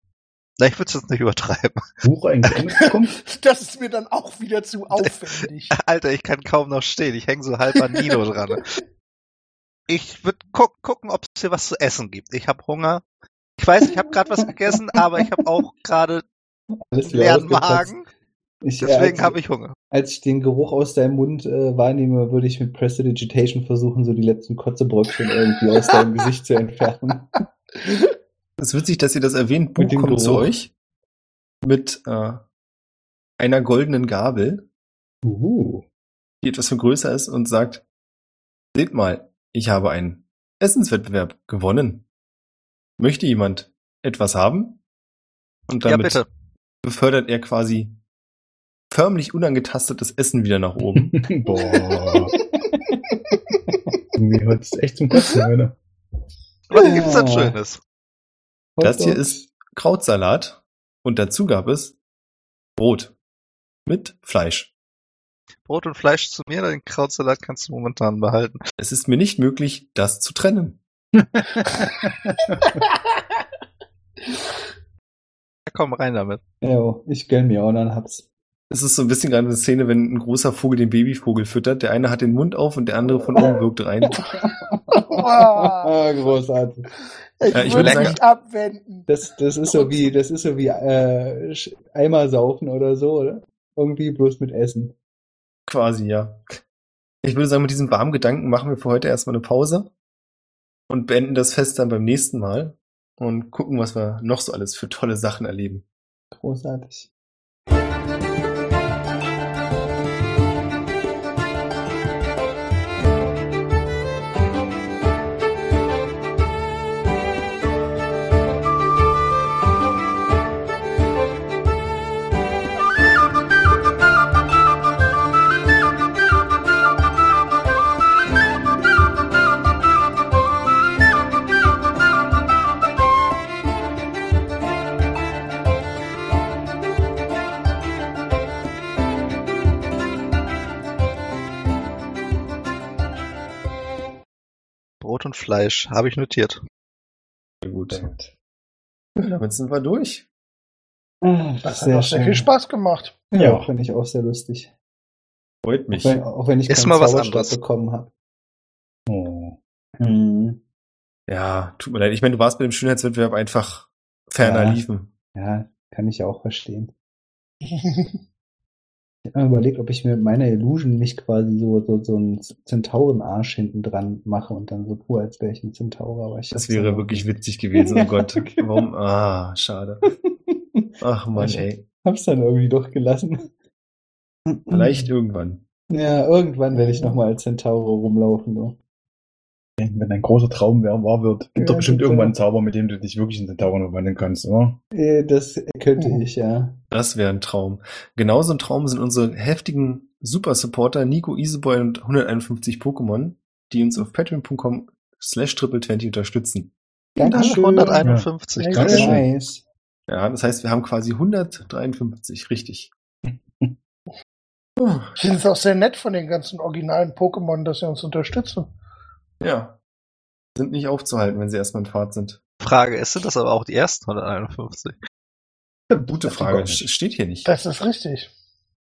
Na, ich würde es jetzt nicht übertreiben. Buch eigentlich kommt. Das ist mir dann auch wieder zu aufwendig. Alter, ich kann kaum noch stehen. Ich hänge so halb an Nino dran. Ich würde guck, gucken, ob es hier was zu essen gibt. Ich habe Hunger. Ich weiß, ich habe gerade was gegessen, aber ich habe auch gerade Alles leeren. Magen. Ich, Deswegen als, habe ich Hunger. als ich den Geruch aus deinem Mund äh, wahrnehme, würde ich mit Prestidigitation versuchen, so die letzten Kotzebröckchen irgendwie aus deinem Gesicht zu entfernen. Es ist witzig, dass ihr das erwähnt. Buch kommt zu Geruch. euch mit äh, einer goldenen Gabel, Uh. die etwas viel größer ist und sagt, Seht mal, ich habe einen Essenswettbewerb gewonnen. Möchte jemand etwas haben? Und Ja, damit bitte. befördert er quasi förmlich unangetastetes Essen wieder nach oben. Boah. Mir hört es echt zum Kotzen, Alter. Was gibt's denn Ah. Schönes? Das hier ist Krautsalat und dazu gab es Brot mit Fleisch. Brot und Fleisch zu mir, den Krautsalat kannst du momentan behalten. Es ist mir nicht möglich, das zu trennen. Ja, komm rein damit. Ja, ich gönn mir auch dann hab's. Es ist so ein bisschen gerade eine Szene, wenn ein großer Vogel den Babyvogel füttert. Der eine hat den Mund auf und der andere von oben wirkt rein. Großartig. ich Ja, ich würde sagen- abwenden. Das, das ist so wie, das ist so wie äh, Eimer saufen oder so, oder? Irgendwie bloß mit Essen. Quasi, ja. Ich würde sagen, mit diesem warmen Gedanken machen wir für heute erstmal eine Pause und beenden das Fest dann beim nächsten Mal und gucken, was wir noch so alles für tolle Sachen erleben. Großartig. Brot und Fleisch, habe ich notiert. Sehr gut. Sehr gut. Damit sind wir durch. Ah, Das hat auch sehr viel Spaß gemacht. Ja, Ja. finde ich auch sehr lustig. Freut Auch mich. wenn, auch wenn ich Ist mal was anderes. bekommen habe. Oh. Hm. Ja, tut mir leid. Ich meine, du warst bei dem Schönheitswettbewerb einfach ferner Ja. liefen. Ja, kann ich auch verstehen. Ich habe mir überlegt, ob ich mir mit meiner Illusion nicht quasi so, so, so einen Zentaurenarsch hinten dran mache und dann so tue, als wäre ich ein Zentaur. Aber ich Das wäre auch wirklich witzig gewesen. Oh Gott. Warum? Ah, schade. Ach man, Ich- ey. Hab's dann irgendwie doch gelassen. Vielleicht irgendwann. Ja, irgendwann werde ich nochmal als Zentaure rumlaufen. Du. Wenn dein großer Traum wahr wahr wird, gibt Ja, doch bestimmt total. irgendwann einen Zauber, mit dem du dich wirklich in den Tauern verwandeln kannst, oder? Äh, Das könnte Mhm. ich, ja. Das wäre ein Traum. Genauso ein Traum sind unsere heftigen Super-Supporter Nico Iseboy und 151 Pokémon, die uns auf patreon.com slash triple20 unterstützen. Dankeschön. 151, Ja. schön. Nice. Ja, das heißt, wir haben quasi 153, richtig. Ich finde es auch sehr nett von den ganzen originalen Pokémon, dass sie uns unterstützen. Ja. Sind nicht aufzuhalten, wenn sie erstmal in Fahrt sind. Frage ist, sind das aber auch die ersten 151? Gute Frage, st- steht hier nicht. Das ist richtig.